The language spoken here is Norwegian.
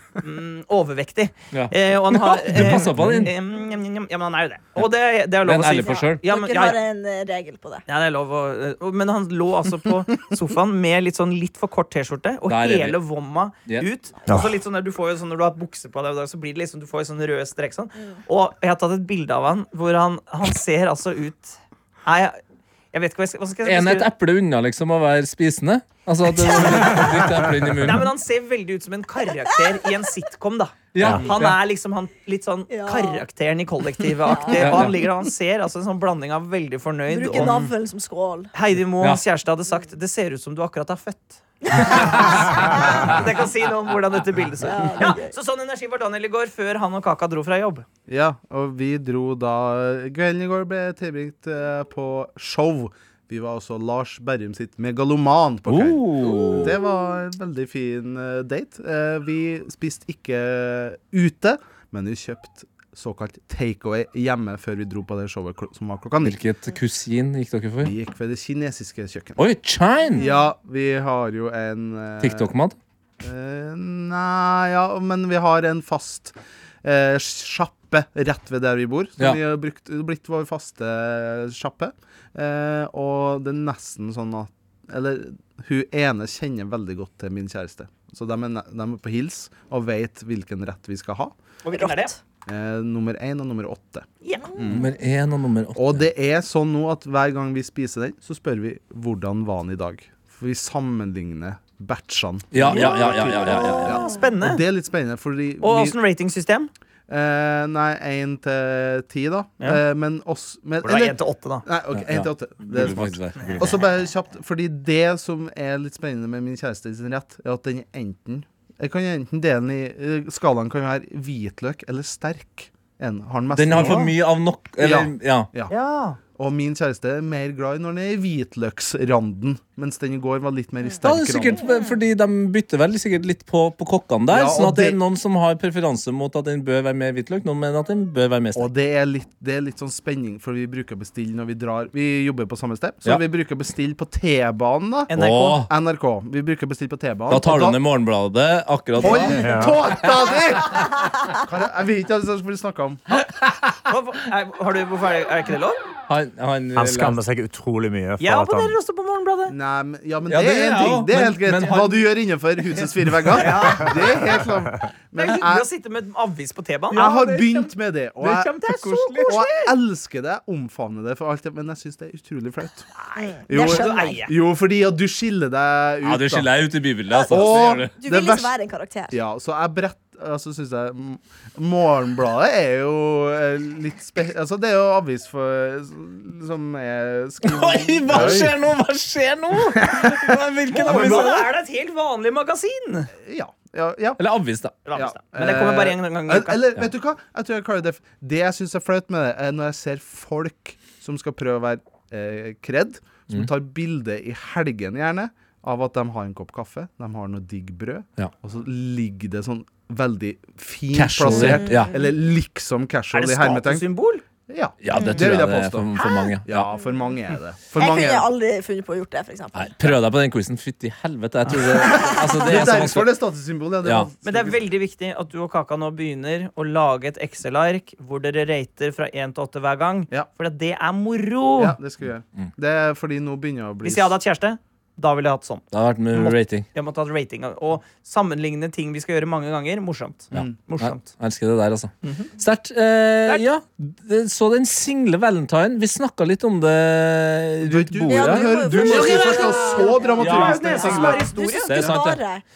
mm, overvektig. Ja. Eh, og han har Du passet på den. eh, mm, mm, mm, Ja, men han er jo det. Og det, det er Den lov å si. ærlig for selv. Ja, men, Dere ja, har ja. en eh, regel på det. Ja, det er lov å, og- Men han lå altså på sofaen med litt sånn litt for kort T-skjorte og Der er vi. hele vomma Ja. ut. Og så litt sånn der, du får jo sånn, Når du har bukse på deg, i dag, så blir det liksom, du får jo sånn rød strek Mm. sånn. Og jeg har tatt et bilde av han hvor han, han ser altså ut Nei, jeg- Jeg vet ikke hva jeg skal, hva skal jeg Er han et beskrive- eple unna liksom å være spisende? Altså at det var litt eple inn i Nei, men munnen? Han ser veldig ut som en karakter i en sitcom. da Ja. Han er liksom han, litt sånn Ja. karakteren i kollektivet-aktig. Ja. Og han ligger der, han ser altså en sånn blanding av veldig fornøyd Bruker og navlen som skål. Heidi Ja. Moens kjæreste hadde sagt 'det ser ut som du akkurat er født'. det kan si noe om hvordan dette bildet ser ut. Ja, så sånn energi var Daniel i går før han og Kaka dro fra jobb. Ja, og vi dro da Kvelden i går ble tilbringt eh, på show. Vi var også Lars Berrum sitt megaloman på kvelden. Oh. Det var en veldig fin eh, date. Eh, Vi spiste ikke eh, ute, men vi kjøpte såkalt takeaway hjemme før vi dro på det showet kl- som var klokka ni. Hvilket kusin gikk dere for? Vi gikk ved det kinesiske kjøkkenet. Oi, Chine! Ja, vi har jo en eh, TikTok-mat? Eh, nei, ja, men vi har en fast eh, sjappe rett ved der vi bor. Som Ja. vi har brukt, blitt vår faste sjappe. Eh, og det er nesten sånn at Eller hun ene kjenner veldig godt til min kjæreste. Så de er, ne- de er på hils og vet hvilken rett vi skal ha. Og hvilken er det? Eh, nummer én og nummer åtte. Mm. Nummer én og nummer åtte. Og det er sånn nå at hver gang vi spiser den, så spør vi hvordan var den i dag. For vi sammenligner batchene. Ja, ja, ja, ja, ja, ja, ja. Ja. Og Spennende. det er litt spennende, fordi Og altså, vi- åssen ratingsystem? Eh, nei, én til ti, da. Ja. Eh, men oss men, Hvor det var eller- én til åtte, da. Nei, ok, én til åtte. Det er Burde smart. faktisk være. Og så bare kjapt, fordi det som er litt spennende med min kjæreste sin rett, er at den er enten Jeg kan enten dele den i eh, Skalaen kan være hvitløk eller sterk. En, har den mest Den har for mye av nok Eller, ja. Ja. Og min kjæreste er mer glad i når den er i hvitløksranden, mens den i går var litt mer i Ja, sterk det er sikkert rand. fordi De bytter vel sikkert litt på, på kokkene der. Ja, og sånn at det er det- Noen som har preferanse mot at den bør være mer hvitløk, noen mener at den bør være mer sterk. Og det er, litt, det er litt sånn spenning, for vi bruker å bestille når vi drar Vi jobber på samme sted, så Ja. vi bruker å bestille på T-banen, da. NRK. Åh, NRK. Vi bruker å bestille på T-banen. da tar du og ned Morgenbladet akkurat Hold da. Ja. tåta di! Hva er det- Jeg vet ikke hva jeg skulle snakke om. Hva- hva- er- Har du, hvorfor er, det- er ikke det lov? Han, han, eh, eh, Han skammer seg utrolig mye. For Jeg at han, abonnerer også på Morgenbladet. Nei, men, ja, men Ja, det det er er en jeg ting. også, Det er men- helt greit. men han- Hva du gjør innenfor husets fire vegger, det er helt lov. Det er Men hyggelig jeg, å sitte med en avis på T-banen. jeg har begynt med det, og jeg, Det er så koselig. og jeg elsker det. Jeg omfavner det for alt det, men jeg syns det er utrolig flaut. Jo, Det Du skjønner jeg. eier. jo, fordi at du skiller deg ut, Ja, det skiller jeg ut i bybildet. Altså. Det gjør Og- det. Du Det vil verste- liksom være en karakter. Ja, så jeg brett Altså synes jeg m- Morgenbladet er jo eh, litt spe... Altså det er jo avis for Som er Oi, skrivet hva skjer nå? Hva skjer nå? Hva- Hvilken avis er Morgenbladet det? er da et helt vanlig magasin. Ja, ja, ja. Eller avis, da. Ja. Men det kommer bare en gang i Eh, uka. Eller vet du hva? Jeg tror jeg kaller det f- Det jeg syns er flaut med det, er når jeg ser folk som skal prøve å være eh, kred, Mm. som tar bilde i helgen gjerne av at de har en kopp kaffe, de har noe digg brød, Ja. og så ligger det sånn veldig fint Casual, plassert. ja. Eller liksom Er casual det i hermetegn. statussymbol? Ja. Ja, det Det tror vil jeg jeg det er påstå. for, for mange. ja, for mange er det. For Jeg mange er kunne det. aldri funnet på å gjort det, for Nei, eksempel. prøv deg på den quizen. Fytti helvete. Jeg tror det, altså, det er Det er så derfor vanskelig. det er statussymbolet. Ja. Men det er veldig viktig at du og Kaka nå begynner å lage et Excel-ark hvor dere rater fra 1 til 8 hver gang. Ja. For det er moro! ja, det skal vi gjøre. Det er fordi nå begynner jeg å bli Hvis jeg hadde hatt kjæreste, da ville jeg hatt sånn. Det har vært med rating. Jeg måtte hatt rating Og sammenligne ting vi skal gjøre mange ganger. Morsomt. Nei, Morsomt. jeg elsker det der, altså. Mhm. Sterkt. Eh, ja, det- så den single valentine. Vi snakka litt om det rundt Du, bordet. Ja, hør, må jo du må forstå- ikke forstå så dramaturgisk. Ja, den det er singelen. Du Det som er skulle sant, det. svare